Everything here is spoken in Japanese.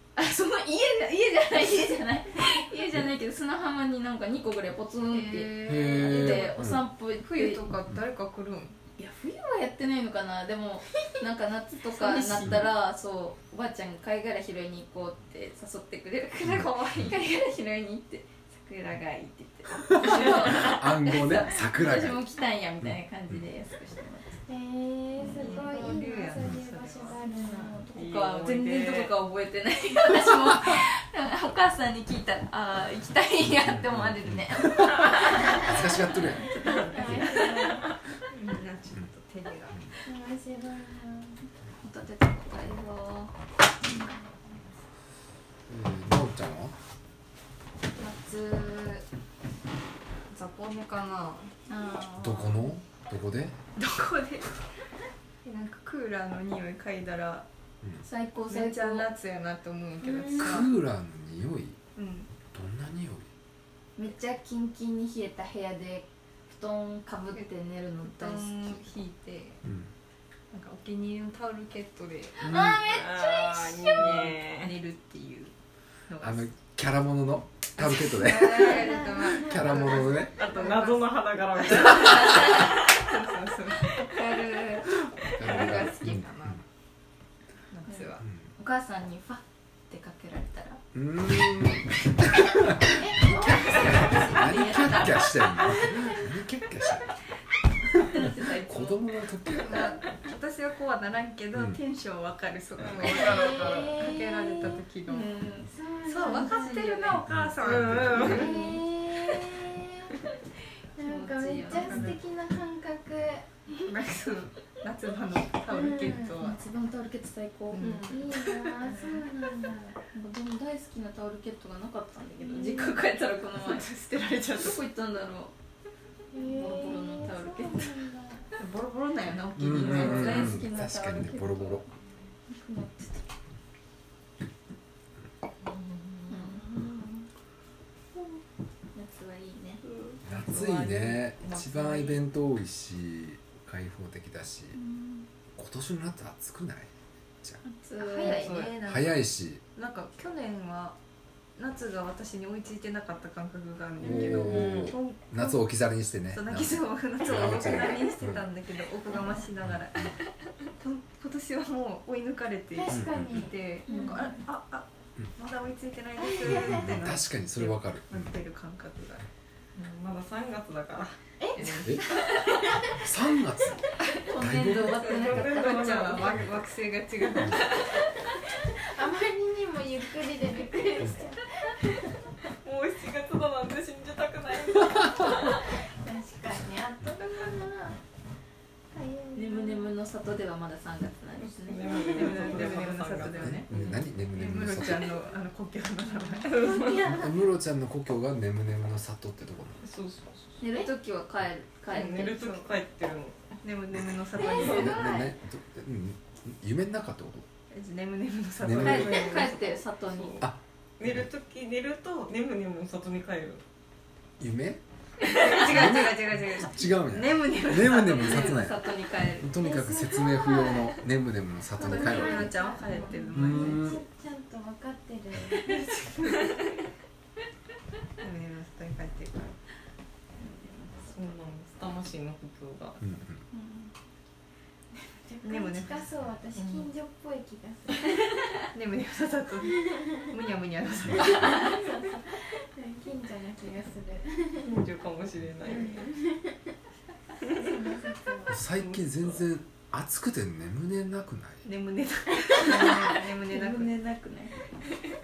あその家じゃ家じゃない家じゃない家じゃないけど砂浜になんか2個ぐらいポツンってへ出ーてお散歩行って冬とか誰か来るんいや冬はやってないのかなで もなんか夏とかなったらそうおばあちゃんが貝殻拾いに行こうって誘ってくれるからかわいい貝殻拾いに行って桜貝って言って暗号ね桜貝私も来たんやみたいな感じで安くしてもらって。えー、すごいいいなそういう場所があるのいいどこか思い出全然どこか覚えてない私もお母さんに聞いたらああ行きたいんやって思われるね恥ずかしがっとるやんみんなちょっと手にが面白いなホタテとか大量うんなおちゃんは夏雑魚寝かなあーどこのどこでどこでなんかクーラーの匂い嗅いだら最高め最っちゃ高夏やなって思うんやけどクさーラーの匂いうどんんな匂いめっちゃキンキンに冷えた部屋で布団かぶって寝るの布大団好き引いてうんなんかお気に入りのタオルケットでああーいいね寝るっていうのがのキャラもののタブケットでキャラもののねあと謎の花柄みたいなそうそうそうわかるキャララが好きうんかな夏はお母さんにファッてかけられたらうんうーん何キャッキャしてんの何キャッキャしてんの 子供の時計まあ私はこうはならんけど、うんテンションわかるそのかわかるわかるけられた時の、うんそう分かってるなお母さん、うんうんへえなんかめっちゃ素敵な感覚なんかその夏場のタオルケットは、夏場のタオルケット最高、ううんん、いいなあそうなんだでも大好きなタオルケットがなかったんだけど実家帰ったらこの 前ど捨てられちゃっこ行ったんだろうへボえロボロのタオルケットそうなんだたボロボロなんやなお気うんうにん入うりんのうやんつ、大好きなタオルケット確かにねボロボロなくなってたうん夏はいいね夏いいね一番イベント多いし開放的だし今年の夏暑くない夏早いねなんか早いしなんか去年は夏が私に追いついてなかった感覚があるんだけおどー今夏を置き去りにしてねそう泣きそう夏をおなりにしてたんだけどおこがましながらと今年はもう追い抜かれてい確かにて、うんなんかあああうんまだ追いついてないですってなってなっ確かにそれわかるてる感覚があるまだ3月だからえ3月今年度終わって なかった赤ちゃんは惑惑星が違うあまりにもゆっくりでびっくりしちゃうもう7月だなんて信じたくない確かにあっという間な早いなねむねむの里ではまだ3月なんですねでもでもでもの里だよねえ何眠ね眠ムのロちゃ里んのあの故郷の名前ムロちゃんの故郷が眠眠の里ってとこそうそうそう寝る時は帰る帰る寝る時帰ってるのねむねむの里になのねねえねどうん夢の中ってことねむねむの里ねに帰むねって帰って里にそうあ寝る時寝ると眠眠の里に帰る夢違う違う違う違う違うんやねむねむ眠眠の里なんや里に帰るとにかく説明不要の眠眠の里に帰るムロちゃんは帰ってるうー前にんねちちゃんと分かってるむねむの里に帰ってるからそうなんです魂の故郷がうんでもね近そう私近所っぽい気がするねむねむの里むにゃむにゃの里近所な気がする近所かもしれないねうん最近全然暑くて眠れなくない眠れなく眠れなく寝なくない